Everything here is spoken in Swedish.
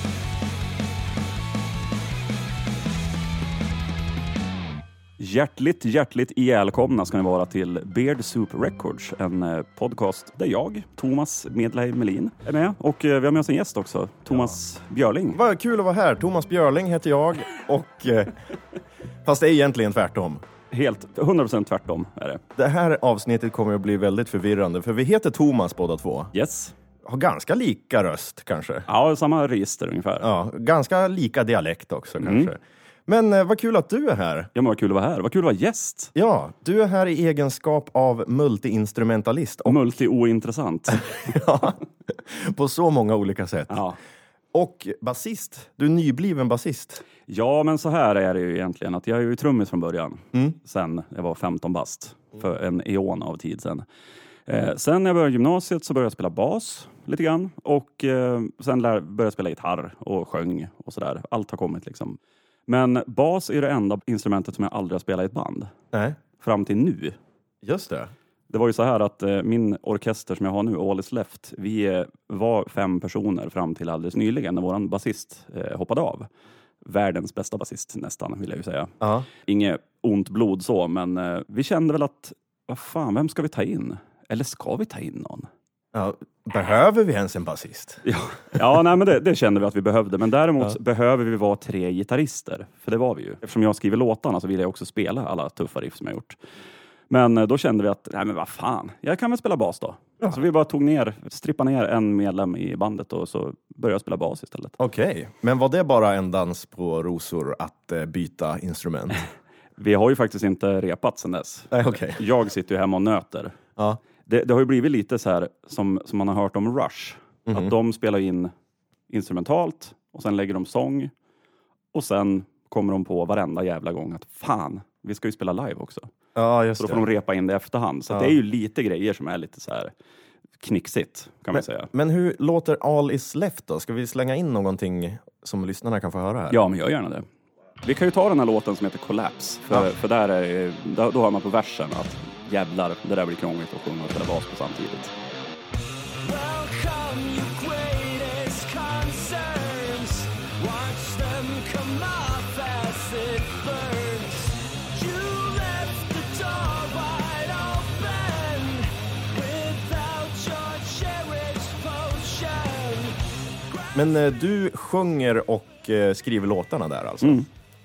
Hjärtligt, hjärtligt ihjälkomna ska ni vara till Beard Soup Records, en eh, podcast där jag, Thomas Medley Melin, är med och eh, vi har med oss en gäst också, Thomas Björling. Vad kul att vara här. Thomas Björling heter jag och... Eh, fast det är egentligen tvärtom. Helt, 100% tvärtom är det. Det här avsnittet kommer att bli väldigt förvirrande för vi heter Thomas båda två. Yes. Har ganska lika röst kanske. Ja, samma register ungefär. Ja, Ja, ganska lika dialekt också kanske. Men eh, vad kul att du är här. men vad kul att vara här. Vad kul att vara gäst. Ja, du är här i egenskap av multiinstrumentalist och Multi-ointressant. ja, på så många olika sätt. Ja. Och basist. Du är nybliven basist. Ja, men så här är det ju egentligen. Att jag är ju trummis från början. Sen jag var 15 bast. För en eon av tid sen. Eh, sen när jag började gymnasiet så började jag spela bas lite grann. Och eh, sen lär, började jag spela gitarr och sjöng och sådär. Allt har kommit liksom. Men bas är det enda instrumentet som jag aldrig har spelat i ett band. Nej, Fram till nu. just det. Det var ju så här att eh, min orkester som jag har nu, All is left, vi eh, var fem personer fram till alldeles nyligen när våran basist eh, hoppade av. Världens bästa basist nästan, vill jag ju säga. Ja. Inget ont blod så, men eh, vi kände väl att, vad fan, vem ska vi ta in? Eller ska vi ta in någon? Ja, behöver vi ens en basist? Ja, ja nej, men det, det kände vi att vi behövde. Men däremot behöver vi vara tre gitarrister. För det var vi ju. Eftersom jag skriver låtarna så vill jag också spela alla tuffa riff som jag gjort. Men eh, då kände vi att, nej men vad fan, jag kan väl spela bas då. Så vi bara tog ner, strippade ner en medlem i bandet och så började jag spela bas istället. Okej, men var det bara en dans på rosor att eh, byta instrument? Vi har ju faktiskt inte repat sedan dess. Nej, okej. Jag sitter ju hemma och nöter. Ja. Det, det har ju blivit lite så här som, som man har hört om Rush. Mhm. Att de spelar in instrumentalt och sen lägger de sång. Och sen kommer de på varenda jävla gång att fan, vi ska ju spela live också. Ja, just Så då det. får de repa in det i efterhand. Så att det är ju lite grejer som är lite så här knixigt kan man säga. Men hur låter All is left då? Ska vi slänga in någonting som lyssnarna kan få höra här? Ja, men gör gärna det. Vi kan ju ta den här låten som heter Collapse. För, för där är, ju- där, då hör man på versen att jävlar, det där blir krångligt att sjunga och spela bas på samtidigt. Welcome, your greatest concerns. Watch them come off as it burns. You left the door wide open without your cherished potion. Men eh, du sjunger och eh, skriver låtarna där alltså? Mm.